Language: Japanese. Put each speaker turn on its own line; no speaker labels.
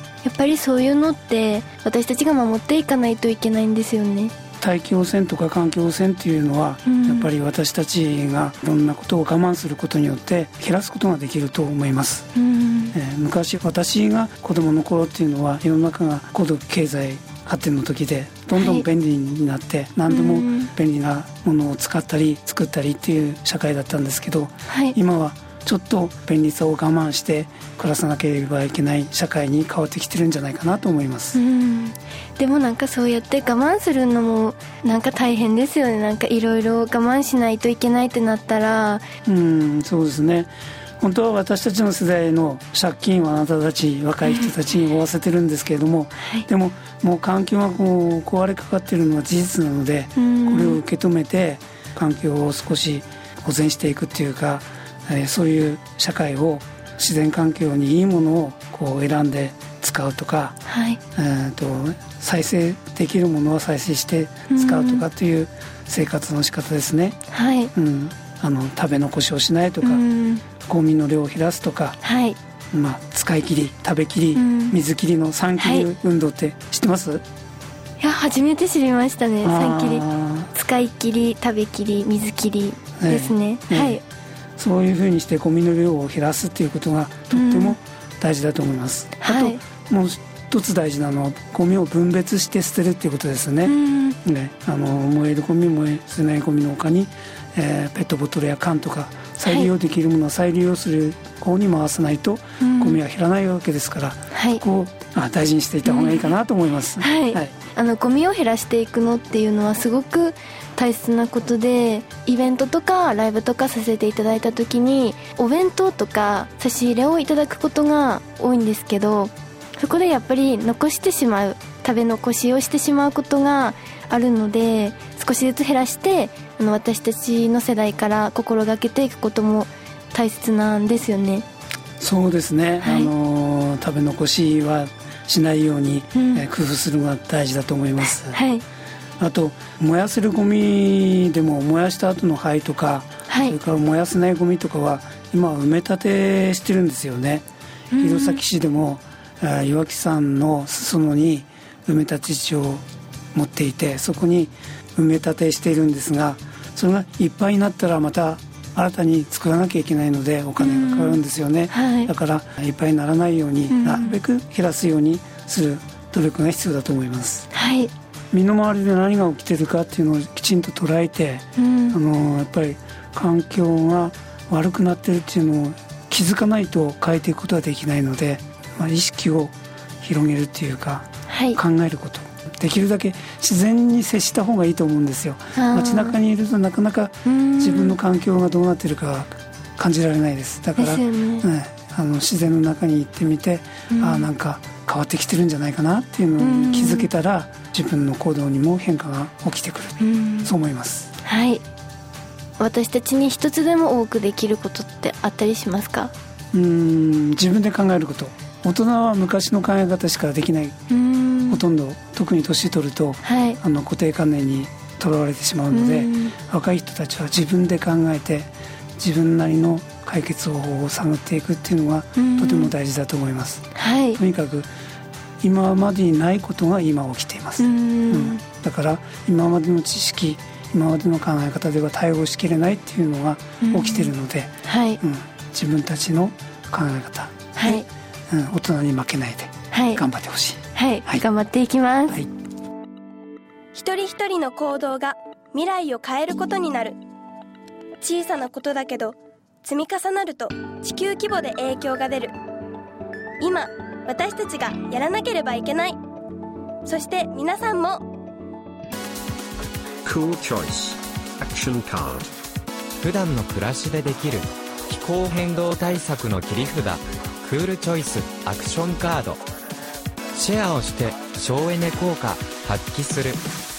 やっぱりそういうのって私たちが守っていかないといけないんですよね。
大気汚染とか環境汚染っていうのは、うん、やっぱり私たちがいろんなことを我慢することによって減らすことができると思います、うん、えー、昔私が子供の頃っていうのは世の中が高度経済発展の時でどんどん便利になって、はい、何でも便利なものを使ったり作ったりっていう社会だったんですけど、はい、今はちょっと便利さを我慢して暮らさなければいけない社会に変わってきてるんじゃないかなと思います、
でもなんかそうやって我慢するのもなんか大変ですよね。なんかいろいろ我慢しないといけないってなったら。
うんそうですね本当は私たちの世代の借金はあなたたち若い人たちに負わせてるんですけれども、はい、でももう環境がこう壊れかかっているのは事実なのでこれを受け止めて環境を少し保全していくっていうかえー、そういう社会を自然環境にいいものをこう選んで使うとか、はい、えーと、再生できるものは再生して使うとかっていう生活の仕方ですね、はい。うん、あの食べ残しをしないとか、ゴミの量を減らすとか、はい。まあ、使い切り食べきり、水切りの3切り運動って知ってます、い
や初めて知りましたね。3切り。使い切り食べきり水切りですね、ねはい。
そういうふうにしてゴミの量を減らすっていうことがとっても大事だと思います、うん、あと、はい、もう一つ大事なのはゴミを分別して捨てるっていうことですね。うん、ねあの燃えるゴミ燃え捨てないゴミのほかに、えー、ペットボトルや缶とか再利用できるものは再利用する方に回さないと、ゴミは減らないわけですから、はい、こうあ大事にしていった方がいいかなと思います、
はい、はい、あのゴミを減らしていくのっていうのはすごく大切なことでイベントとかライブとかさせていただいた時にお弁当とか差し入れをいただくことが多いんですけどそこでやっぱり残してしまう食べ残しをしてしまうことがあるので少しずつ減らしてあの私たちの世代から心がけていくことも大切なんですよね。
そうですね、はい、あの食べ残しはしないように、うん、え工夫するのが大事だと思います、はい。あと燃やせるゴミでも燃やした後の灰とか、はい、それから燃やせないゴミとかは今は埋め立てしてるんですよね。弘前市でも岩木山の裾野に埋め立て地を持っていてそこに埋め立てしているんですがそれがいっぱいになったらまた新たに作らなきゃいけないのでお金がかかるんですよね、はい、だからいっぱいにならないようになるべく減らすようにする努力が必要だと思います。はい。身の回りで何が起きてるかっていうのをきちんと捉えて、うん、あのやっぱり環境が悪くなってるっていうのを気づかないと変えていくことはできないので、まあ、意識を広げるっていうか、はい、考えることできるだけ自然に接した方がいいと思うんですよ。街中にいるとなかなか自分の環境がどうなってるか感じられないです。だから、ね、うん、あの自然の中に行ってみて、うん、ああなんか変わってきてるんじゃないかなっていうのに気づけたら、自分の行動にも変化が起きてくる、そう思います。
はい。私たちに一つでも多くできることってあったりしますか？
うん自分で考えること。大人は昔の考え方しかできないほとんど特に年取ると、はい、あの固定観念にとらわれてしまうので若い人たちは自分で考えて自分なりの解決方法を探っていくっていうのがとても大事だと思います、はい、とにかく今までにないことが今起きています、うん、だから今までの知識今までの考え方では対応しきれないっていうのが起きてるので、はい、うん、自分たちの考え方はい、うん、大人に負けないで頑張ってほしい、
はい、はい、頑張っていきます、はい、
一人一人の行動が未来を変えることになる。小さなことだけど積み重なると地球規模で影響が出る。今私たちがやらなければいけない。そして皆さんも。
Cool Choice. Action Card.
普段の暮らしでできる気候変動対策の切り札。クールチョイスアクションカードシェアをして省エネ効果発揮する。